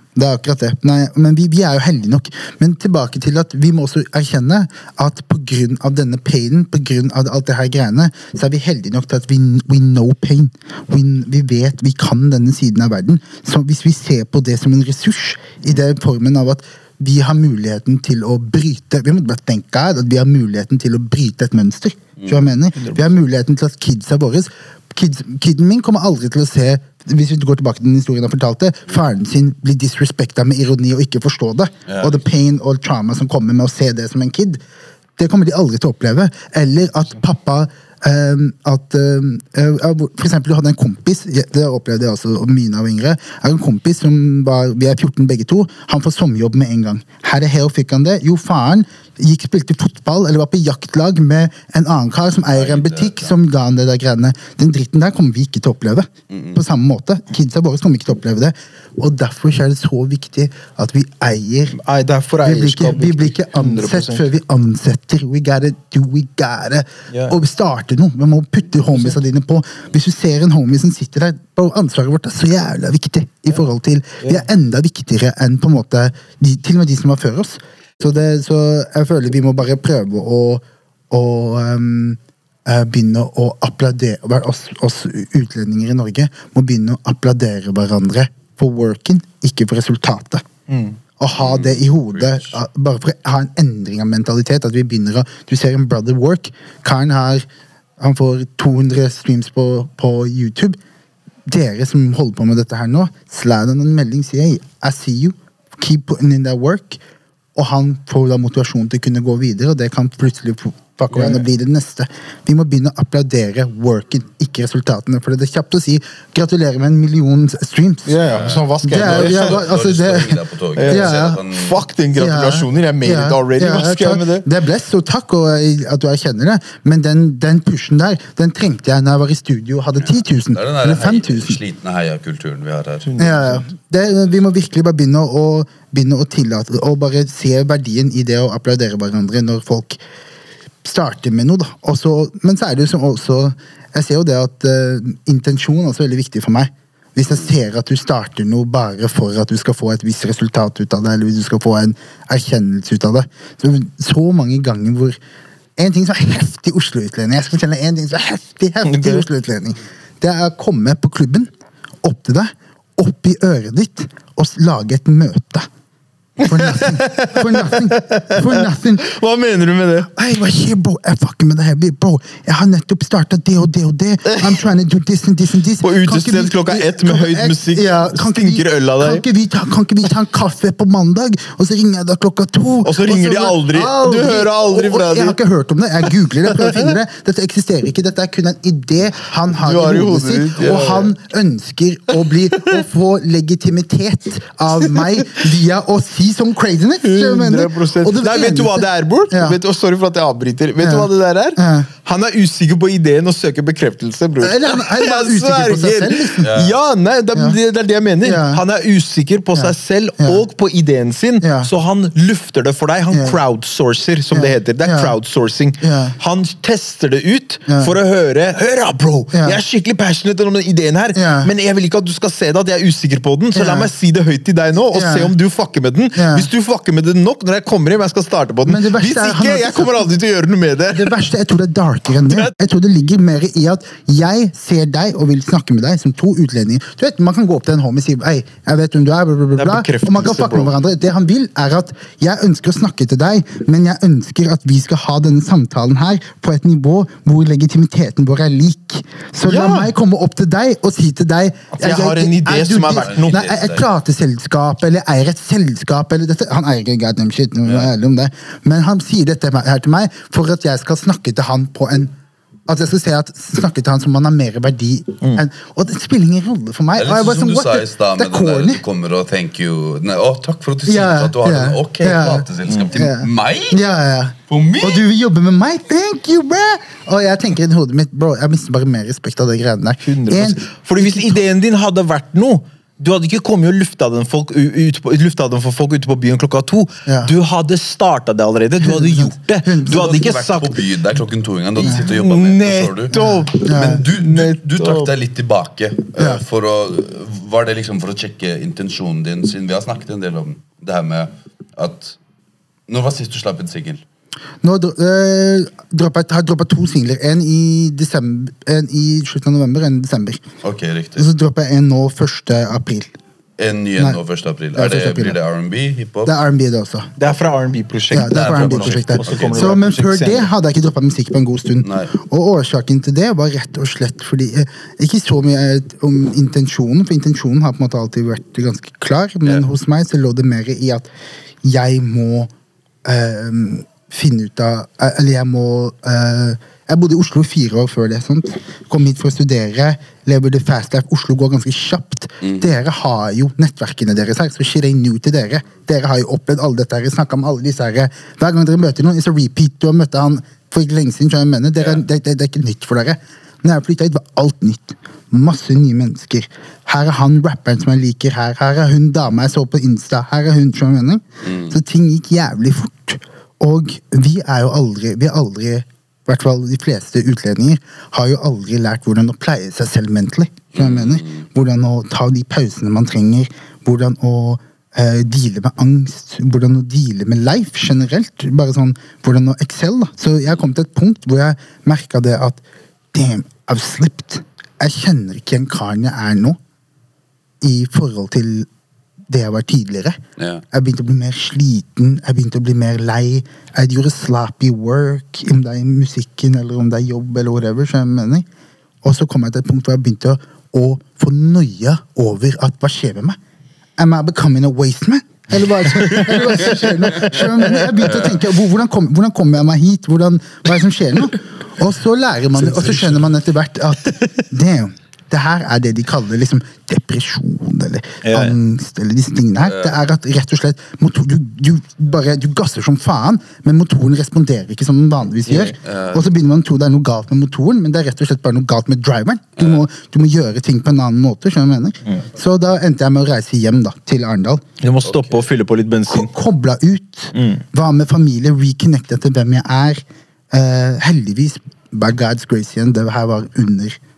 Det er akkurat det. Nei, men vi, vi er jo heldige nok. Men tilbake til at vi må også erkjenne at pga. denne painen, pga. alt det her greiene, så er vi heldige nok til at vi we know pain. We, vi vet vi kan denne siden av verden. Så hvis vi ser på det som en ressurs, i den formen av at vi har muligheten til å bryte Vi må bare tenke at vi har muligheten til å bryte et mønster. Mm. hva jeg mener? Vi har muligheten til at kidsa våre kids, Kiden min kommer aldri til å se hvis vi går tilbake til den historien han fortalte, faren sin blir disrespekta med ironi og ikke forstå det. Ja. Og the pain og trauma som kommer med å se det som en kid. Det kommer de aldri til å oppleve. Eller at pappa Um, at, um, For eksempel, du hadde en kompis, det opplevde jeg også jeg var yngre. er en kompis som var, Vi er 14 begge to. Han får sommerjobb med en gang. Her er her fikk han det. Jo, faren gikk spilte fotball eller var på jaktlag med en annen kar som eier en butikk, som ga han det der greiene. Den dritten der kommer vi ikke til å oppleve. På samme måte. Kidsa våre kommer ikke til å oppleve det. Og derfor er det så viktig at vi eier Nei, derfor er vi blir, ikke, vi blir ikke ansett før vi ansetter. We gotta do, we gotta Og Og starte noe. Vi må putte homiesa dine på. Hvis du ser en homie som sitter der, ansvaret vårt er så jævla viktig. i forhold til, Vi er enda viktigere enn på en måte de, til og med de som var før oss. Så, det, så jeg føler vi må bare prøve å, å ehm, eh, begynne å applaudere oss, oss utlendinger i Norge må begynne å applaudere hverandre for worken, ikke for resultatet. Å ha det i hodet, bare for å ha en endring av mentalitet. At vi begynner å Du ser en brother work. Karen har Han får 200 streams på, på YouTube. Dere som holder på med dette her nå, slag han en melding, si hey, I see you. Keep putting in that work. Og han får da motivasjon til å kunne gå videre, og det kan plutselig fuck around og bli det neste. Vi må begynne å applaudere worken, ikke resultatene. For det er kjapt å si gratulerer med en million streams. Ja, ja. Så hva skal jeg ja, altså, det- Ja, ja. Fuck den gratulasjonen, jeg made it already. Hva skal jeg med det? Det er bless, og takk og at du erkjenner det. Men den, den pushen der, den trengte jeg når jeg var i studio og hadde 10 000. Det er den Eller der hei, 5000. slitne heiakulturen vi har her. Ja, ja. Det, vi må virkelig bare begynne å, begynne å tillate Og bare se verdien i det å applaudere hverandre når folk starter med noe. da. Også, men så er det jo som også Jeg ser jo det at uh, intensjon er også veldig viktig for meg. Hvis jeg ser at du starter noe bare for at du skal få et visst resultat ut av det, eller hvis du skal få en erkjennelse ut av det. Så, så mange ganger hvor En ting som er heftig Oslo-utlending Jeg skal fortelle en ting som er heftig, heftig Oslo-utlending. Det er å komme på klubben, opp til deg, opp i øret ditt og lage et møte. For nothing. For nothing. For nothing. Hva mener du med det? Hey, hva skjer, bro? Jeg fucker med det her, bro. Jeg har nettopp starta det og det og det. I'm trying to do this and this and this. På utested klokka ett med høyt musikk, Ja, stinker øl av deg. Kan ikke, vi ta, kan ikke vi ta en kaffe på mandag, og så ringer jeg deg klokka to? Og så ringer de aldri. Du hører aldri fra dem. Jeg har ikke hørt om det. Jeg googler det, prøver å finne det. Dette eksisterer ikke. Dette er kun en idé han har har i hodet sitt, ja, og han ønsker å bli Å få legitimitet av meg via å si som craziness. mener? 100 Og det Nei, Vet du hva det er, Bård? Ja. Sorry for at jeg avbryter. Vet du hva det der er? Ja. Han er usikker på ideen og søker bekreftelse, bror. Eller han er usikker på seg selv, liksom. Ja, nei, det, det er det jeg mener. Ja. Han er usikker på seg selv og på ideen sin, Ja. så han lufter det for deg. Han Ja. crowdsourcer, som Ja. det heter. Det er Ja. crowdsourcing. Ja. Han tester det ut Ja. for å høre Hør da, bro! Ja. Jeg er skikkelig passionate om den ideen her, Ja. men jeg vil ikke at du skal se det at jeg er usikker på den, så la meg si det høyt til deg nå, og Ja. se om du fucker med den. Ja. Hvis du fucker med det nok når jeg kommer hjem, jeg skal starte på den. Det Hvis ikke, jeg kommer aldri til å gjøre noe med det. Det verste, jeg tror det er darkere enn det. Jeg tror det ligger mer i at jeg ser deg og vil snakke med deg som to utlendinger. Du vet, Man kan gå opp til en homie og si Ei, jeg vet hvem du er, bla, bla, bla, og man kan fucke med hverandre. Det han vil, er at jeg ønsker å snakke til deg, men jeg ønsker at vi skal ha denne samtalen her på et nivå hvor legitimiteten vår er lik. Så la Ja. meg komme opp til deg og si til deg jeg har en idé som er verdt noe. Nei, et plateselskap eller eier et selskap eller dette. Han eier ikke goddamn shit, nå må jeg ærlig om det. men han sier dette her til meg for at jeg skal snakke til han på en at jeg skal se at snakke til han som han har mer verdi enn Og det spiller ingen rolle for meg. Det er litt sånn som du sa i stad, med det der du kommer og thank you Nei, å, Takk for at du sier at du har yeah, den. Ok, plateselskap til meg? Ja, ja. For meg? Og du vil jobbe med meg? Thank you, bro! Og jeg tenker i hodet mitt, bro, jeg mister bare mer respekt av de greiene der. 100%. En- Fordi hvis ideen din hadde vært noe du hadde ikke kommet og lufta den, folk, ut lufta den for folk ute på byen klokka to. Ja. Du hadde starta det allerede. Du hadde gjort det. Du hadde ikke vært sagt på byen der klokken to engang. Hadde du sittet og jobba med forstår? Nettopp! Men du, du, du trakk deg litt tilbake. Ja. For å, var det liksom for å sjekke intensjonen din, siden vi har snakket en del om det her med at Når var sist du slapp en singel? Nå dro- øh, droppet, har jeg droppa to singler. En i, desember, en i slutten av november, en i desember. Ok, riktig. Og så dropper jeg en nå 1. april. En ny en nå 1. april. Er det, april, blir det R&B? Hiphop? Det er R&B, det også. Det er fra R&B-prosjektet. det er fra fra prosjektet. R&B-prosjektet. Og så det Så, men før det hadde jeg ikke droppa musikk på en god stund. Nei. Og årsaken til det var rett og slett fordi eh, Ikke så mye eh, om intensjonen, for intensjonen har på en måte alltid vært ganske klar, men Ja. hos meg så lå det mer i at jeg må eh, finne ut av eh, Eller jeg må uh, Jeg bodde i Oslo fire år før det. Sant? Kom hit for å studere. Lever the fast life. Oslo går ganske kjapt. Dere har jo nettverkene deres her, så shit ain't new til dere. Dere har jo opplevd alle dette her, snakka med alle disse her. Hver gang dere møter noen, it's a repeat. Du har møtt han for ikke lenge siden. jeg mener. Dere, yeah. det, det, det er ikke nytt for dere. Når jeg flytta hit, var alt nytt. Masse nye mennesker. Her er han rapperen som jeg liker. Her, her er hun dama jeg så på Insta. Her er hun, skjønner jeg mener. Så ting gikk jævlig fort. Og vi er jo aldri Vi er aldri i hvert fall de fleste utlendinger har jo aldri lært hvordan å pleie seg selv mentally. Hvordan å ta de pausene man trenger. Hvordan å uh, deale med angst. Hvordan å deale med life generelt. Bare sånn, Hvordan å excel. da. Så jeg kom til et punkt hvor jeg merka det at damn, I've slipped. Jeg kjenner ikke igjen karen jeg er nå, i forhold til det jeg var tidligere. Yeah. Jeg begynte å bli mer sliten, jeg begynte å bli mer lei. Jeg gjorde sloppy work, om det er musikken eller om det er jobb eller whatever. Så jeg mener. Og så kom jeg til et punkt hvor jeg begynte å, å få noia over at hva skjer med meg? Am I becoming a waste man? Eller hva er det som, er skjer nå? Jeg begynte å tenke, kom, hvordan kommer jeg meg hit? Hvordan, hva er det som skjer nå? Og så lærer man, og så skjønner man etter hvert at damn, det her er det de kaller liksom depresjon eller Ja, angst eller disse tingene her. Det er at rett og slett motor, du, du, bare, du gasser som faen, men motoren responderer ikke som den vanligvis gjør. Og så begynner man å tro det er noe galt med motoren, men det er rett og slett bare noe galt med driveren. Du må, du må gjøre ting på en annen måte. skjønner du mener? Så da endte jeg med å reise hjem da, til Arendal. Du må stoppe og fylle på litt bensin. Ko- Kobla ut. Var med familie, reconnecta til hvem jeg er. Uh, heldigvis, by God's grace igjen, det her var under